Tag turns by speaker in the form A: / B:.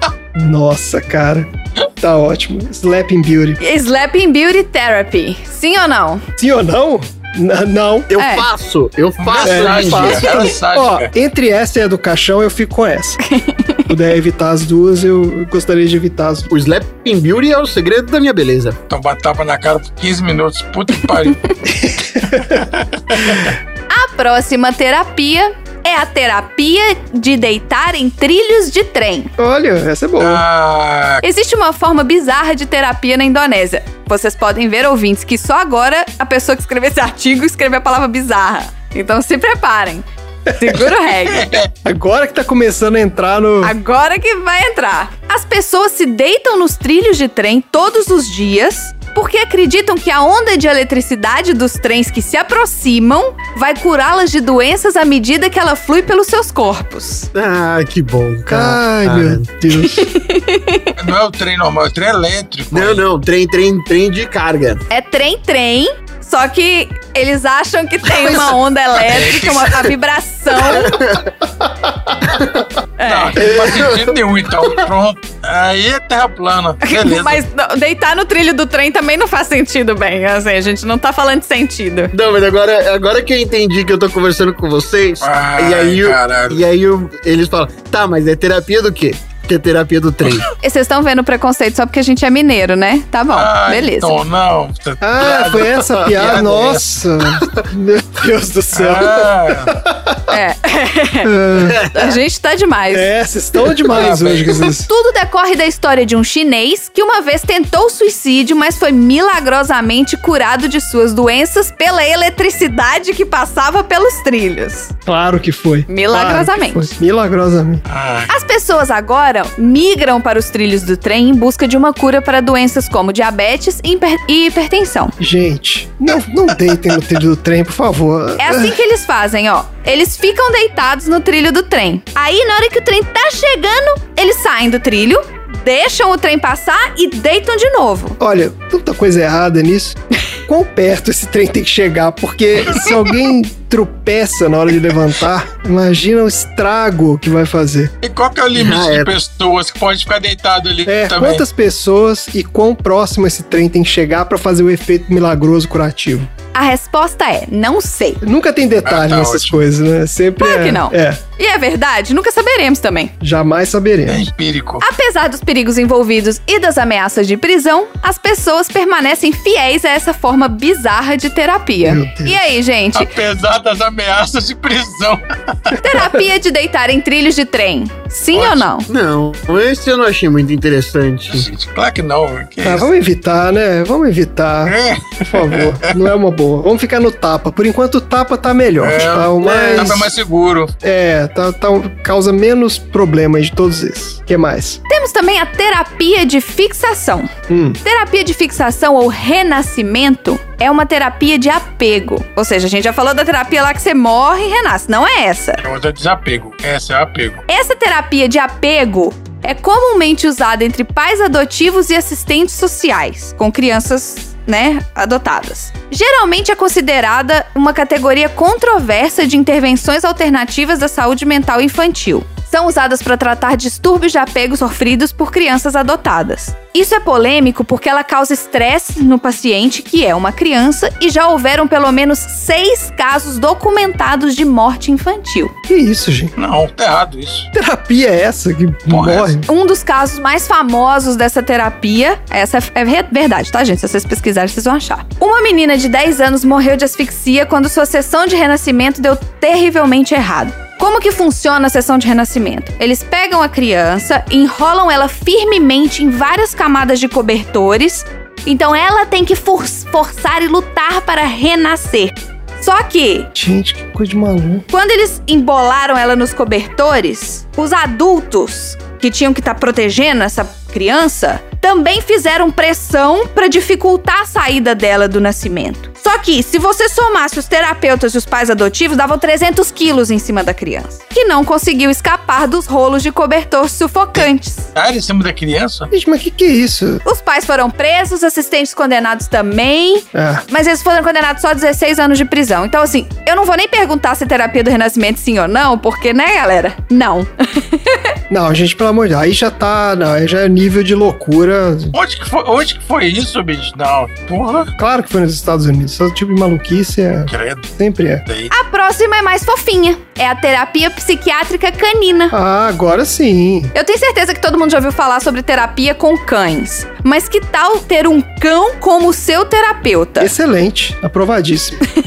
A: Nossa, cara. Tá ótimo. Slapping Beauty.
B: Slapping Beauty Therapy. Sim ou não?
A: Sim ou não? N- não.
C: Eu
B: É.
C: faço, eu faço.
A: É,
D: Sádica,
A: fácil.
D: ela é sádica.
A: Ó, entre essa e a do caixão, eu fico com essa. Se puder evitar as duas, eu gostaria de evitar as duas.
C: O Slapping Beauty é o segredo da minha beleza.
D: Então bate tapa na cara por 15 minutos. Puta que pariu.
B: A próxima terapia é a terapia de deitar em trilhos de trem.
A: Olha, essa é boa.
D: ah,
B: Existe uma forma bizarra de terapia na Indonésia. Vocês podem ver, ouvintes, que só agora a pessoa que escreveu esse artigo escreveu a palavra bizarra. Então se preparem. Segura o reggae.
A: Agora que tá começando a entrar no.
B: Agora que vai entrar. As pessoas se deitam nos trilhos de trem todos os dias porque acreditam que a onda de eletricidade dos trens que se aproximam vai curá-las de doenças à medida que ela flui pelos seus corpos.
C: Ah, que bom, cara.
D: Ah,
A: Ai, meu Deus.
D: não é o trem normal, é o trem elétrico.
C: Não, não, trem, trem, trem de carga.
B: É trem-trem, só que eles acham que tem
D: é.
B: uma onda elétrica, uma a vibração.
D: Não, não faz sentido nenhum, então. Pronto. Aí é terra plana. Beleza.
B: Mas não, deitar no trilho do trem também não faz sentido bem. Assim, a gente não tá falando de sentido.
C: Não, mas agora, agora que eu entendi que eu tô conversando com vocês,
D: Ai,
C: e aí, eu-
D: caralho.
C: e aí eu- eles falam, tá, mas é terapia do quê? Que é terapia do trem.
B: E Vocês estão vendo o preconceito só porque a gente é mineiro, né? Tá bom,
D: Ah,
B: beleza.
D: Então, não. Tá-
A: Ah, foi essa
D: Piada é
A: piada? Nossa. Meu Deus do céu.
D: Ah,
B: É. a gente tá demais.
A: É, vocês estão demais
D: Ah,
A: hoje,
D: bem.
A: Jesus.
B: Tudo decorre da história de um chinês que uma vez tentou suicídio, mas foi milagrosamente curado de suas doenças pela eletricidade que passava pelos trilhos.
A: Claro que foi.
B: Milagrosamente.
A: Claro que foi. Milagrosamente.
D: ah,
B: As pessoas agora migram para os trilhos do trem em busca de uma cura para doenças como diabetes e hiper- e hipertensão.
A: Gente, não, não deitem no trilho do trem, por favor.
B: É assim que eles fazem, ó. Eles ficam deitados no trilho do trem. Aí, na hora que o trem tá chegando, eles saem do trilho, deixam o trem passar e deitam de novo.
A: Olha, tanta coisa errada nisso. Quão perto esse trem tem que chegar? Porque se alguém tropeça na hora de levantar, imagina o estrago que vai fazer.
D: E qual que é o limite
C: Ah, é.
D: de pessoas que pode ficar deitado ali
A: É,
D: também?
A: quantas pessoas e quão próximo esse trem tem que chegar pra fazer o efeito milagroso curativo?
B: A resposta é: não sei.
A: Nunca tem detalhe
D: Ah, tá
A: nessas
D: ótimo.
A: coisas, né? Sempre
B: Claro
A: é,
B: que não.
A: É,
B: E é verdade, nunca saberemos também.
A: jamais
D: É
A: saberemos.
D: empírico.
B: Apesar dos perigos envolvidos e das ameaças de prisão, as pessoas permanecem fiéis a essa forma bizarra de terapia.
A: Meu Deus.
B: E aí,
A: Ah,
B: gente?
D: Apesar das ameaças de prisão.
B: Terapia de deitar em trilhos de trem. Sim ou não?
C: não, esse eu não achei muito interessante.
D: Gente, claro que não. Que
A: Ah,
D: isso?
A: vamos evitar, né? Vamos evitar.
D: É.
A: Por favor, não é uma boa. Vamos ficar no tapa. Por enquanto o tapa tá melhor.
D: É,
A: tá o mais.
D: Tava mais seguro.
A: É, tá, tá um- causa menos problema de todos esses. O que mais?
B: Temos também a terapia de fixação.
A: Hum.
B: Terapia de fixação ou renascimento é uma terapia de apego. Ou seja, a gente já falou da terapia lá que você morre e renasce. Não é essa.
D: É outra desapego. Essa é o apego.
B: Essa terapia de apego é comumente usada entre pais adotivos e assistentes sociais, com crianças, né, adotadas. Geralmente é considerada uma categoria controversa de intervenções alternativas da saúde mental infantil. São usadas para tratar distúrbios de apego sofridos por crianças adotadas. Isso é polêmico porque ela causa estresse no paciente, que é uma criança, e já houveram pelo menos seis casos documentados de morte infantil.
A: Que isso, gente?
D: Não, tá errado isso.
A: Que terapia é essa que
D: Porra,
A: morre?
B: Um dos casos mais famosos dessa terapia, essa é re- verdade, tá, gente? Se vocês pesquisarem, vocês vão achar. Uma menina de 10 anos morreu de asfixia quando sua sessão de renascimento deu terrivelmente errado. Como que funciona a sessão de renascimento? Eles pegam a criança, enrolam ela firmemente em várias camadas de cobertores, então ela tem que fur- esforçar e lutar para renascer. Só que,
A: Gente, que coisa de maluco.
B: quando eles embolaram ela nos cobertores, os adultos que tinham que estar protegendo essa criança também fizeram pressão para dificultar a saída dela do nascimento. Só que, se você somasse os terapeutas e os pais adotivos, davam 300 quilos em cima da criança, que não conseguiu escapar dos rolos de cobertor sufocantes.
D: Cara, Ah, é em cima da criança?
A: Gente, mas que que é isso?
B: Os pais foram presos, assistentes condenados também,
A: Ah,
B: mas eles foram condenados só a 16 anos de prisão. Então, assim, eu não vou nem perguntar se é terapia do renascimento sim ou não, porque, né, galera? Não.
A: não, gente, pelo amor de Deus. Aí já tá. Não, aí já é nível de loucura.
D: Onde que foi, onde que foi isso, bicho? Não, porra,
A: Claro que foi nos Estados Unidos. Esse tipo de maluquice é,
D: credo.
A: sempre é.
D: Daí,
B: A próxima é mais fofinha. É a terapia psiquiátrica canina.
A: Ah, agora sim.
B: Eu tenho certeza que todo mundo já ouviu falar sobre terapia com cães. Mas que tal ter um cão como seu terapeuta?
A: Excelente. Aprovadíssimo.